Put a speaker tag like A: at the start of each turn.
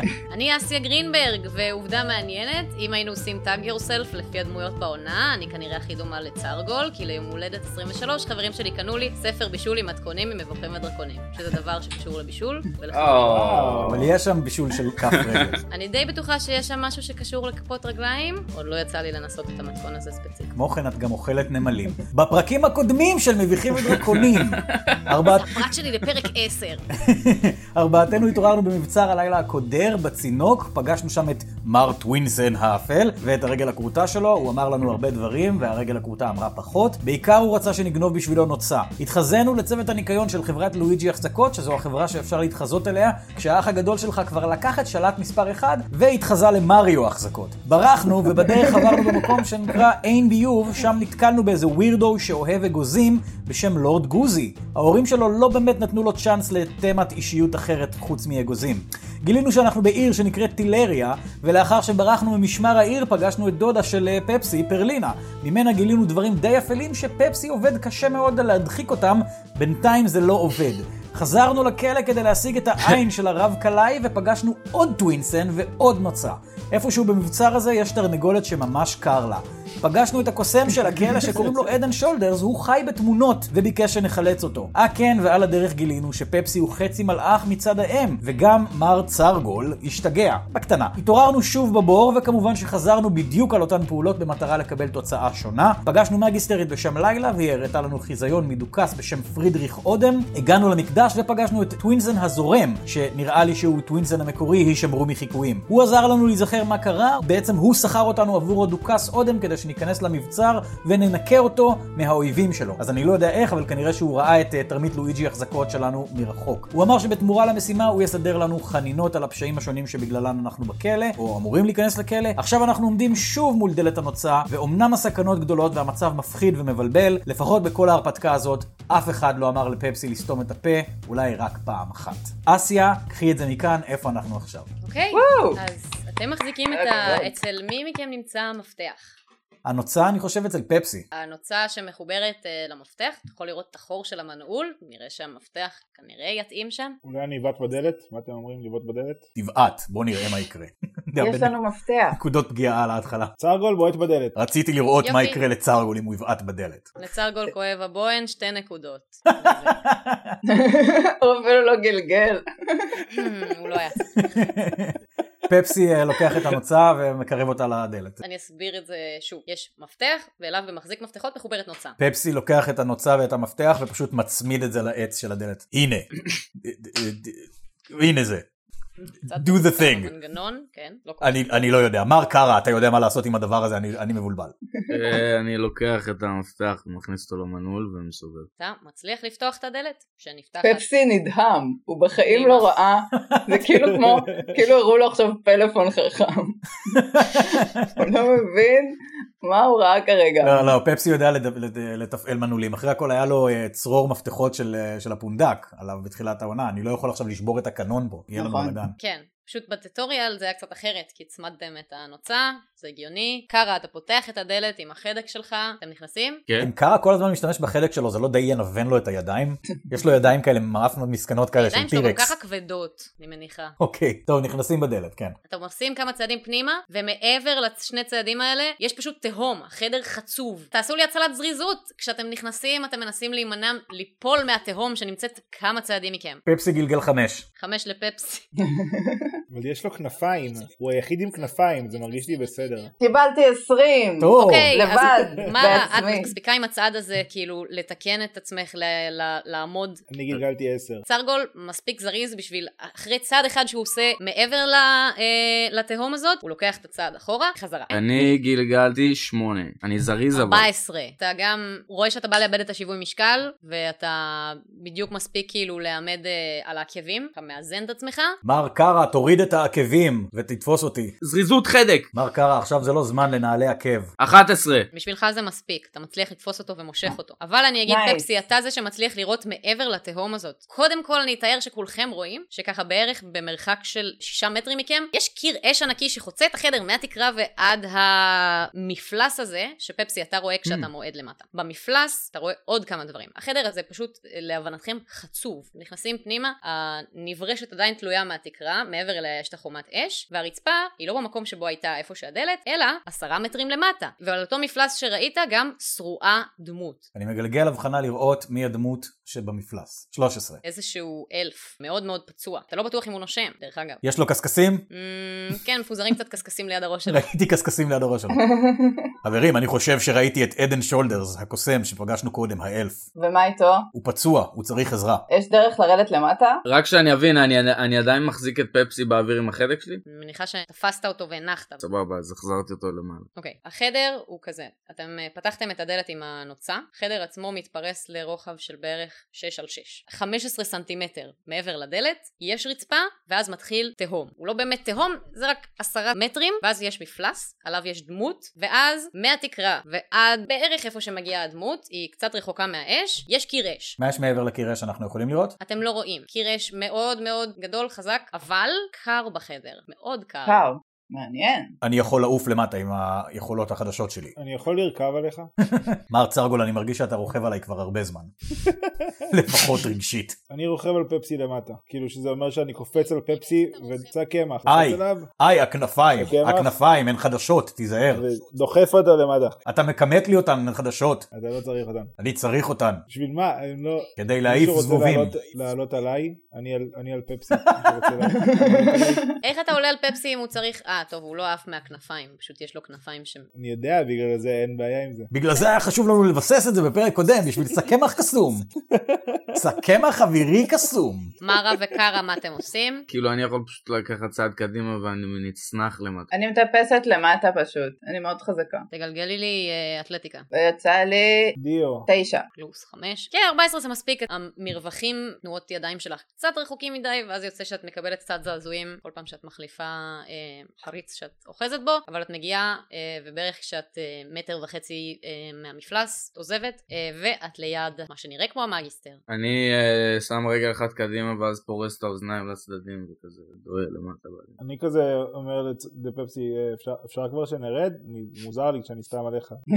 A: אני אסיה גרינברג, ועובדה מעניינת, אם היינו עושים tag yourself לפי הדמויות בעונה, אני כנראה הכי דומה לצרגול, כי ליום הולדת 23 חברים שלי קנו לי ספר בישול עם מתכונים ממבוכים ודרקונים, שזה דבר שקשור לבישול ולחברים.
B: וואו.
C: אבל יש שם בישול של כף רגל.
A: אני די בטוחה שיש שם משהו שקשור לכפות רגליים, עוד לא יצא לי לנסות את המתכון הזה ספציפית.
C: כמו כן, את גם אוכלת נמלים. בפרקים הקודמים של מביכים ודרקונים, ארבעת...
A: הפרט שלי לפרק 10.
C: ארבעתנו התעוררנו במבצר הלילה הקודר, בצינוק, פגשנו שם את מר טווינסן האפל, ואת הרגל הכרותה שלו, הוא אמר לנו הרבה דברים, והרגל הכרותה אמרה פחות. בעיקר הוא רצה שנגנוב בשבילו נוצה. התחזינו לצוות הניקיון של חברת לואיג'י החזקות, שזו החברה שאפשר להתחזות אליה, כשהאח הגדול שלך כבר לקח את שלט מספר 1, והתחזה למריו החזקות. ברחנו, ובדרך עברנו במקום שנקרא עין ביוב, שם נתקלנו באיזה ווירדו שאוהב אגוזים, בשם לורד גוזי. ההורים שלו לא באמת נתנו לו צ'אנס לתמת אישיות אחרת חוץ מאגוזים. גילינו שאנחנו בעיר שנקראת טילריה, ולאחר שברחנו ממשמר העיר פגשנו את דודה של אה, פפסי, פרלינה. ממנה גילינו דברים די אפלים שפפסי עובד קשה מאוד על להדחיק אותם, בינתיים זה לא עובד. חזרנו לכלא כדי להשיג את העין של הרב קלעי ופגשנו עוד טווינסן ועוד נוצה. איפשהו במבצר הזה יש תרנגולת שממש קר לה. פגשנו את הקוסם של הכלא שקוראים לו עדן שולדרס, הוא חי בתמונות וביקש שנחלץ אותו. אה כן, ועל הדרך גילינו שפפסי הוא חצי מלאך מצד האם, וגם מר צרגול השתגע, בקטנה. התעוררנו שוב בבור, וכמובן שחזרנו בדיוק על אותן פעולות במטרה לקבל תוצאה שונה. פגשנו מהגיסטרית בשם לילה, והיא הראתה לנו חיזיון מדוכס בשם פרידריך אודם. הגענו למקדש ופגשנו את טווינזן הזורם, שנראה לי שהוא טווינזן המקורי, היא שמרו מחיקויים. הוא עזר לנו להיזכר מה קרה, בעצם הוא שכר אותנו עבור הדוכס אודם כדי שניכנס למבצר וננקה אותו מהאויבים שלו. אז אני לא יודע איך, אבל כנראה שהוא ראה את אה, תרמית לואיג'י החזקות שלנו מרחוק. הוא אמר שבתמורה למשימה הוא יסדר לנו חנינות על הפשעים השונים שבגללם אנחנו בכלא, או אמורים להיכנס לכלא. עכשיו אנחנו עומדים שוב מול דלת הנוצה, ואומנם הסכנות גדולות והמצב מפחיד ומבלבל, לפחות בכל ההרפתקה הזאת, אף אחד לא אמר לפפסי לסתום את הפה, אולי רק פעם אחת. אסיה, קחי את זה מכאן, איפה אנחנו עכשיו?
A: אוקיי?
D: וואו!
A: אז אתם מחזיקים את
D: היה
C: אוקיי.
A: ה...
D: גדול.
A: אצל מי מכם נמצא המפתח?
C: הנוצה, אני חושב, אצל פפסי.
A: הנוצה שמחוברת אה, למפתח, אתה יכול לראות את החור של המנעול, נראה שהמפתח כנראה יתאים שם.
B: אולי אני אבעט בדלת? מה אתם אומרים? לבעוט בדלת?
C: תבעט, בוא נראה מה יקרה. זה
D: יש
C: הרבה
D: לנו מפתח.
C: נקודות פגיעה על ההתחלה.
B: צרגול בועט בדלת.
C: רציתי לראות מה
A: יופי.
C: יקרה לצרגול אם הוא יבעט בדלת.
A: לצרגול כואב הבוהן, שתי נקודות.
D: הוא אפילו לא גלגל.
A: Hmm, הוא לא היה.
C: פפסי אה, לוקח את הנוצה ומקרב אותה לדלת.
A: אני אסביר את זה שוב. יש מפתח, ואליו במחזיק מפתחות מחוברת נוצה.
C: פפסי לוקח את הנוצה ואת המפתח ופשוט מצמיד את זה לעץ של הדלת. הנה. הנה זה.
A: קצת
C: Do the
A: מורכב
C: thing.
A: המנגנון, כן, לא כל
C: אני, אני לא יודע. מר קארה, אתה יודע מה לעשות עם הדבר הזה, אני, אני מבולבל.
E: אה, אני לוקח את המפתח, מכניס אותו למנעול ומסובב.
A: אתה מצליח לפתוח את הדלת, שנפתחת.
D: פפסי נדהם, הוא בחיים לא ראה, זה כאילו כמו, כאילו הראו לו עכשיו פלאפון חכם. הוא לא מבין מה הוא ראה כרגע.
C: לא, לא, פפסי יודע לד- לד- לתפעל מנעולים. אחרי הכל היה לו אה, צרור מפתחות של, אה, של הפונדק עליו בתחילת העונה. אני לא יכול עכשיו לשבור את הקנון פה. יהיה לנו
D: נכון.
C: בלאגן.
A: כן, פשוט בטטוריאל זה היה קצת אחרת, כי הצמדתם את הנוצה, זה הגיוני. קארה, אתה פותח את הדלת עם החדק שלך, אתם נכנסים?
E: כן?
C: אם קארה כל הזמן משתמש בחלק שלו, זה לא די ינוון לו את הידיים? יש לו ידיים כאלה מעפנות מסכנות כאלה של
A: הידיים שלו גם
C: טירקס.
A: ככה כבדות, אני מניחה.
C: אוקיי, טוב, נכנסים בדלת, כן.
A: אתם עושים כמה צעדים פנימה, ומעבר לשני צעדים האלה, יש פשוט תהום, החדר חצוב. תעשו לי הצלת זריזות! כשאתם נכנסים, אתם מנסים להימנע, ליפול מהתהום שנמצאת כמה צעדים מכם.
C: פפסי גלגל חמש.
A: חמש לפפסי.
B: אבל יש לו כנפיים. הוא היחיד עם כנפיים, זה מרגיש לי בסדר.
D: קיבלתי 20.
C: טוב.
A: אוקיי, אז
D: לבד,
A: מה, את
D: בעצמי.
A: מספיקה עם הצעד הזה, כאילו, לתקן את עצמך, ל- ל- לעמוד
B: אני גלגלתי עשר.
A: צרגול מספיק זריז בשביל אחרי צעד אחד שהוא עושה מעבר ל, אה, לתהום הזאת, הוא לוקח את הצעד אחורה, חזרה.
E: אני גלגלתי שמונה. אני זריז אבל.
A: 14. אתה גם רואה שאתה בא לאבד את השיווי משקל, ואתה בדיוק מספיק כאילו לעמד אה, על העקבים, אתה מאזן את עצמך.
C: מר קארה, תוריד את העקבים ותתפוס אותי.
E: זריזות חדק!
C: מר קארה, עכשיו זה לא זמן לנעלי עקב.
E: 11.
A: בשבילך זה מספיק, אתה מצליח לתפוס אותו ומושך אותו. אבל אני אגיד,
D: Nice.
A: פפסי, אתה זה שמצליח לראות מעבר לתהום הזאת. קודם כל, אני אתאר שכולכם רואים, שככה בערך במרחק של שישה מטרים מכם, יש קיר אש ענקי שחוצה את החדר מהתקרה ועד המפלס הזה, שפפסי, אתה רואה כשאתה מועד למטה. במפלס, אתה רואה עוד כמה דברים. החדר הזה פשוט, להבנתכם, חצוב. נכנסים פנימה, הנברשת עדיין תלויה מהתקרה, מעבר אליה יש את החומת אש, והרצפה היא לא במקום שבו הייתה איפה שהדלת, אלא עשרה מטרים למטה. ועל אותו מפלס שראית גם שרועה דמות.
C: אני מגלגל הבחנה לראות מי הדמות שבמפלס. 13.
A: איזשהו אלף מאוד מאוד פצוע. אתה לא בטוח אם הוא נושם, דרך אגב.
C: יש לו קשקשים?
A: אמ, כן, מפוזרים קצת קשקשים ליד הראש שלו.
C: ראיתי קשקשים ליד הראש שלו. חברים, אני חושב שראיתי את עדן שולדרס, הקוסם שפגשנו קודם, האלף.
D: ומה איתו?
C: הוא פצוע, הוא צריך עזרה.
D: יש דרך לרדת למטה?
E: רק שאני אבין, אני, אני עדיין מחזיק את פפסי באוויר עם החדק שלי?
A: אני מניחה שתפסת אותו והנחת.
E: סבבה, אז החזרתי אותו למעלה.
A: אוקיי, החדר הוא כזה, אתם אה, פתחתם את הדלת עם הנוצה, החדר עצמו מתפרס לרוחב של בערך 6 על 6. 15 סנטימטר מעבר לדלת, יש רצפה, ואז מתחיל תהום. הוא לא באמת תהום, זה רק 10 מטרים, ואז יש מפלס, עליו יש דמות, ואז מהתקרה ועד בערך איפה שמגיעה הדמות, היא קצת רחוקה מהאש, יש קיר אש.
C: מה יש מעבר לקיר אש שאנחנו יכולים לראות?
A: אתם לא רואים, קיר אש מאוד מאוד גדול, חזק, אבל קר בחדר, מאוד
C: אה.
A: קר.
D: קר. מעניין.
C: אני יכול לעוף למטה עם היכולות החדשות שלי.
B: אני יכול לרכב עליך?
C: מר צרגול, אני מרגיש שאתה רוכב עליי כבר הרבה זמן. לפחות רגשית.
B: אני רוכב על פפסי למטה. כאילו שזה אומר שאני קופץ על פפסי ונמצא קמח.
C: איי.
B: קופץ עליו
C: היי, הכנפיים,
B: אוקיי, מה?
C: הכנפיים, הן חדשות, תיזהר.
B: ודוחף אותו למטה.
C: אתה מכמת לי אותן, הן חדשות.
B: אתה לא צריך אותם.
C: אני צריך אותן,
B: בשביל מה? אני לא...
C: כדי להעיף
B: מישהו רוצה
C: זבובים.
B: לעלות- לעלות עליי? אני על- אני על פפסי. מישהו רוצה לעלות?
A: איך אתה עולה על פפסי אם הוא צריך... אה, טוב, הוא לא עף מהכנפיים, פשוט יש לו כנפיים ש...
B: אני יודע, בגלל זה אין בעיה עם זה.
C: בגלל זה היה חשוב לנו לבסס את זה בפרק קודם, בשביל שק קמח קסום. שק קמח אווירי קסום.
A: מרה וקארה, מה אתם עושים?
E: כאילו, אני יכול פשוט לקחת צעד קדימה ואני נצנח למטה.
D: אני מטפסת למטה פשוט, אני מאוד חזקה.
A: תגלגלי לי אה, אתלטיקה.
D: ויצא לי
B: דיו.
D: תשע.
A: פלוס חמש. כן, 14 זה מספיק. המרווחים, תנועות ידיים שלך קצת רחוקים מדי, ואז יוצא שאת מקבלת קצת זעזועים כל פעם שאת מחליפה אה, חריץ שאת אוחזת בו, אבל את מגיעה, אה, ובערך כשאת אה, מטר וחצי אה, מהמפלס, את עוזבת, אה, ואת ליד מה שנראה כמו המאגיסטר.
E: אני אני אה, שם רגל אחת קדימה ואז פורס את האוזניים לצדדים וכזה דוהר למטה.
B: אני כזה אומר לצ- לפפסי, אה, אפשר- אפשר כבר שנרד? אני- מוזר לי כשאני סתם עליך.